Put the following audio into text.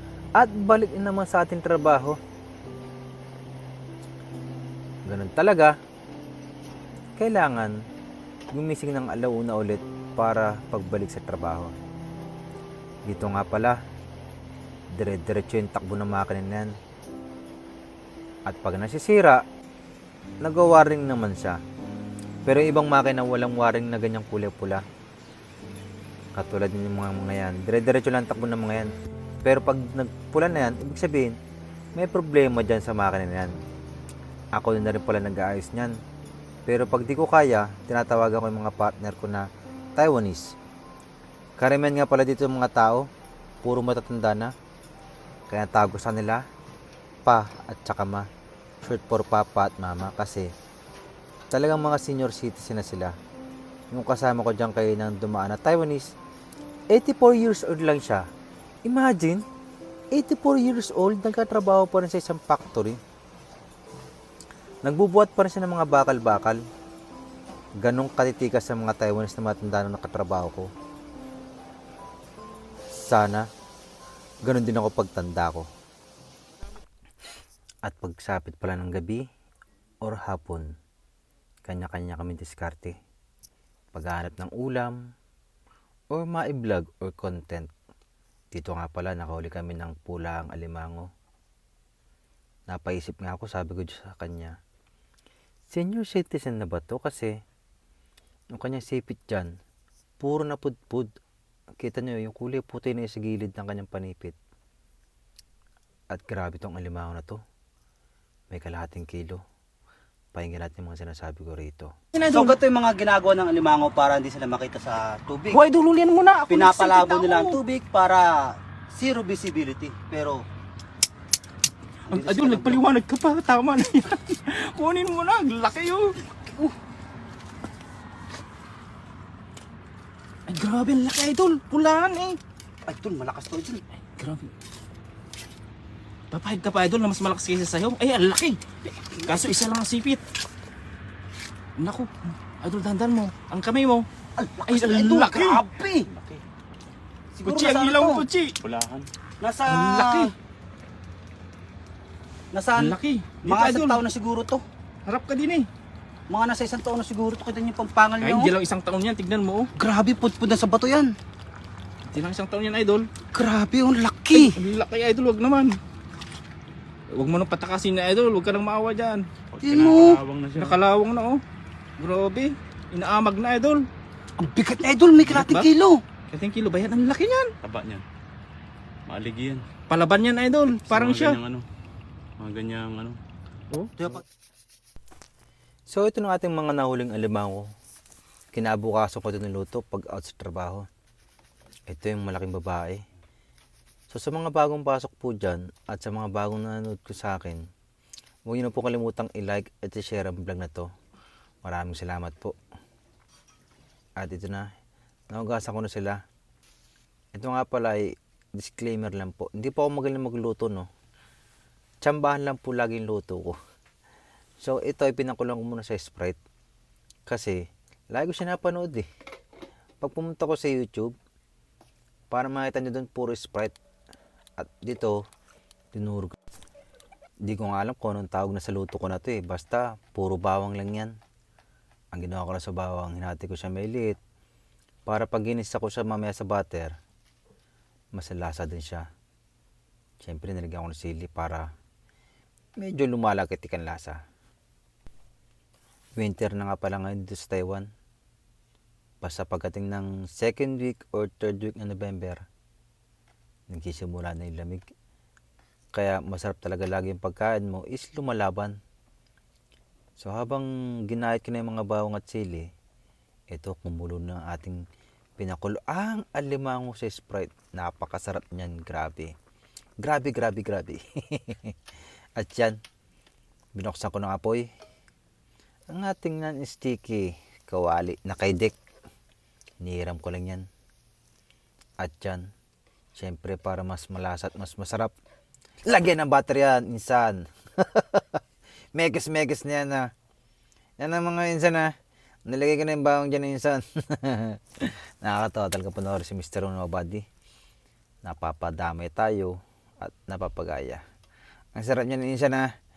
At balik na naman sa ating trabaho. Ganun talaga. Kailangan gumising ng alauna ulit para pagbalik sa trabaho. Dito nga pala, dire-diretso yung takbo ng makina na yan. At pag nasisira, nag-waring naman siya. Pero ibang makina walang waring na ganyang kulay pula. Katulad ng mga mga yan. Dire-diretso lang ang takbo ng mga yan. Pero pag nagpula na yan, ibig sabihin, may problema dyan sa makina na yan. Ako na rin pala nag-aayos niyan. Pero pag di ko kaya, tinatawagan ko yung mga partner ko na Taiwanese. Karamihan nga pala dito mga tao, puro matatanda na. Kaya tago sa nila, pa at saka ma. Short for papa at mama kasi talagang mga senior citizen na sila. Yung kasama ko dyan kayo ng dumaan na Taiwanese, 84 years old lang siya. Imagine, 84 years old, nagkatrabaho pa rin sa isang factory. Nagbubuhat pa rin siya ng mga bakal-bakal. Ganong katitikas sa mga Taiwanese na matanda na nakatrabaho ko. Sana, ganun din ako pagtanda ko. At pagsapit pala ng gabi or hapon, kanya-kanya kami diskarte. Paghahanap ng ulam, or ma-vlog or content. Dito nga pala, nakahuli kami ng pulang alimango. Napaisip nga ako, sabi ko sa kanya, senior citizen na ba to? Kasi, yung kanyang sipit dyan, puro na pudpud kita nyo yung kulay puti na yung sa gilid ng kanyang panipit. At grabe tong alimango na to. May kalahating kilo. Pakinggan natin yung mga sinasabi ko rito. So, gato yung mga ginagawa ng alimango para hindi sila makita sa tubig. Huwag dululian mo na. Ako Pinapalabo nila ang tubig para zero visibility. Pero, Ang adyo, nagpaliwanag ka pa. Tama na yan. Kunin mo na. Ang laki oh. Ay, grabe, ang laki idol. Pulaan eh. Ay, Idol, malakas to, Idol. Grabe. Papahid ka pa idol na mas malakas kaysa sa'yo. Ay, ang laki. Kaso isa lang ang sipit. Naku, idol dandan mo. Ang kamay mo. Ay, Ay, ang Idol, laki. grabe. Siguro nasa ang ano ilaw mo, kutsi. Pulahan. Nasa... Ang laki. Nasa... Ang laki. Dito Mga isang idol. taon na siguro to. Harap ka din eh. Mga nasa isang taon na siguro to. Kita niyo yung pampangal Ay, niya. hindi oh. lang isang taon yan. Tignan mo oh. Grabe, pudpud na sa bato yan. Hindi lang isang taon yan idol. Grabe, ang laki. Ang laki idol, wag naman. Huwag mo nang patakasin na idol. Huwag ka nang maawa dyan. Yun mo. pinakalawang na siya. Nakalawang na oh. Grabe. Inaamag na idol. Ang bigat na, Idol. May kalating Ba? kilo. Kating kilo ba yan? Ang laki niyan. Taba niyan. Maaligi yan. Palaban yan idol. Parang Mga siya. ganyang ano. Mga ganyang ano. Kaya pag... So ito ng ating mga nahuling alimango. Kinabukaso ko ito niluto pag out sa trabaho. Ito yung malaking babae. So sa mga bagong pasok po dyan at sa mga bagong nanonood ko sa akin, huwag niyo na po kalimutang i-like at i-share ang vlog na to. Maraming salamat po. At ito na, naugasan ko na sila. Ito nga pala ay disclaimer lang po. Hindi po ako magaling magluto no. Tsambahan lang po laging luto ko. So ito ay pinakulang ko muna sa Sprite. Kasi lagi ko siya napanood eh. Pag pumunta ko sa YouTube, para makita nyo doon puro Sprite. At dito, tinuro ko. Di ko nga alam kung anong tawag na sa luto ko na to eh. Basta, puro bawang lang yan. Ang ginawa ko na sa bawang, hinati ko siya may liit. Para pag ginisa ko siya mamaya sa butter, masalasa din siya. Siyempre, nilagyan ko ng sili para medyo lumalagit ikan lasa. Winter na nga pala ngayon dito sa Taiwan. Basta pagdating ng second week or third week ng November, nagsisimula na yung lamig. Kaya masarap talaga lagi yung pagkain mo is lumalaban. So habang ginahit ko na yung mga bawang at sili, ito kumulo na ang ating pinakulo. Ang alimango sa Sprite. Napakasarap niyan. Grabe. Grabe, grabe, grabe. at yan, binuksan ko ng apoy. Ang ating non-sticky kawali na kay Dick. Nihiram ko lang yan. At yan, syempre para mas malasa at mas masarap, lagyan ng battery yan, insan. megas-megas na yan na. Yan ang mga insan na. Nilagay ko na yung bawang dyan na insan. Nakakatawa talaga panoorin si Mr. Uno Body. Napapadamay tayo at napapagaya. Ang sarap niyan insan na.